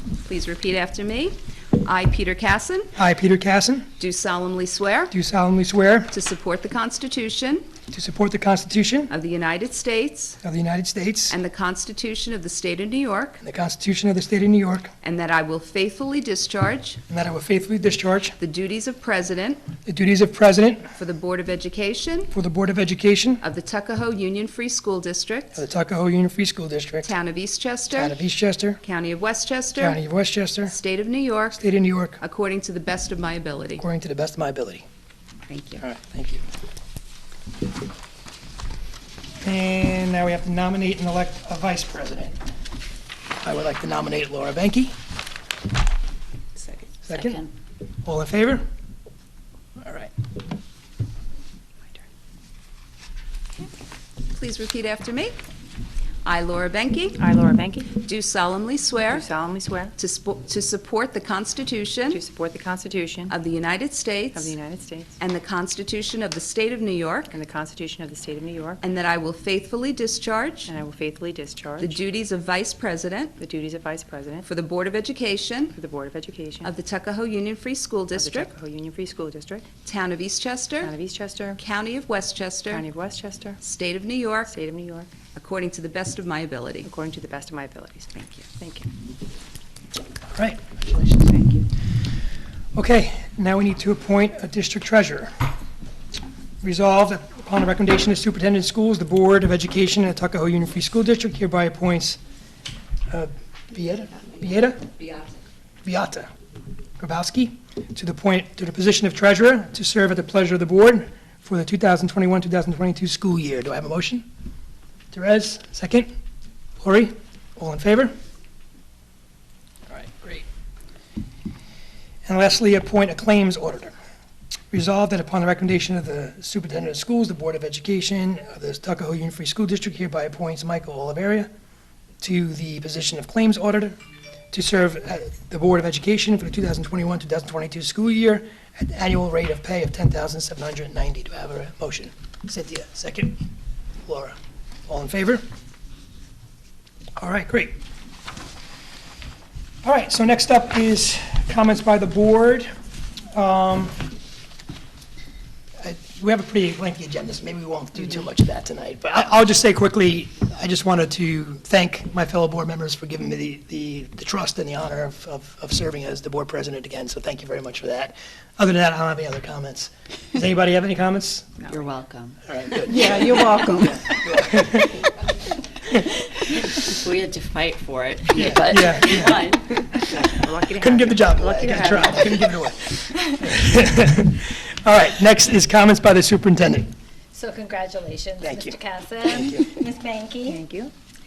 Please repeat after me. I, Peter Casson, I, Peter Casson, do solemnly swear do solemnly swear to support the Constitution to support the Constitution of the United States of the United States and the Constitution of the State of New York, and the Constitution of the State of New York, and that I will faithfully discharge and that I will faithfully discharge the duties of President the duties of President for the Board of Education for the Board of Education of the Tuckahoe Union Free School of the District, Tuckahoe Union Free School District, Town of Town Eastchester, of Eastchester, County County of Westchester, of Westchester, State of New York, State of New York, according to the best of my ability. according to the best of my ability. Thank you. All right, thank you. And now we have to nominate and elect a vice president. I would like to nominate Laura Benke. Second. All in favor? All right. Please repeat after me. I, Laura Benke, I, Laura Benke, do solemnly swear do solemnly swear to spo- to support the to Constitution support the Constitution of the United of the States United States and the Constitution of the State of New York, and the Constitution of the State of New York, and that I will faithfully discharge and I will faithfully the discharge duties of Vice President the duties of Vice President for the Board of Education for the Board of Education of of the Tuckahoe Union Free School the District, Tuckahoe Union Free School District, Town of Town Eastchester, of Eastchester, County of County Westchester, of Westchester, State of New York, State of New York, according to the best of my ability. according to the best of my abilities. Thank you. Thank you. All right, congratulations. Thank you. Okay, now we need to appoint a district treasurer. Resolved that upon the recommendation of superintendent of schools, the Board of Education at Tuckahoe Union Free School District hereby appoints uh, Vieta, Vieta? Viata Grabowski to the point, to the position of treasurer to serve at the pleasure of the board for the 2021-2022 school year. Do I have a motion? Therese, second. Lori, all in favor? All right, great. And lastly, appoint a claims auditor. Resolved that upon the recommendation of the superintendent of schools, the Board of Education of the Tuckahoe Union Free School District hereby appoints Michael Oliveria to the position of claims auditor to serve at the Board of Education for the 2021-2022 school year at the annual rate of pay of $10,790. Do I have a motion? Cynthia, second. Laura, all in favor? All right, great. All right, so next up is comments by the board. Um, I- We have a pretty lengthy agenda, so maybe we won't do too much of that tonight. But I- I'll just say quickly, I just wanted to thank my fellow board members for giving me the- the the trust and the honor of- of of serving as the board president again, so thank you very much for that. Other than that, I don't have any other comments. Does anybody have any comments? You're welcome. All right, good. Yeah, you're welcome. We had to fight for it, but Yeah, it's fine. We're lucky to Couldn't have give the job away. I Lucky to gotta have try. Couldn't give it away. All right, next is comments by the superintendent. So congratulations, Thank you. Mr. Casson, Ms. Banky. Thank you.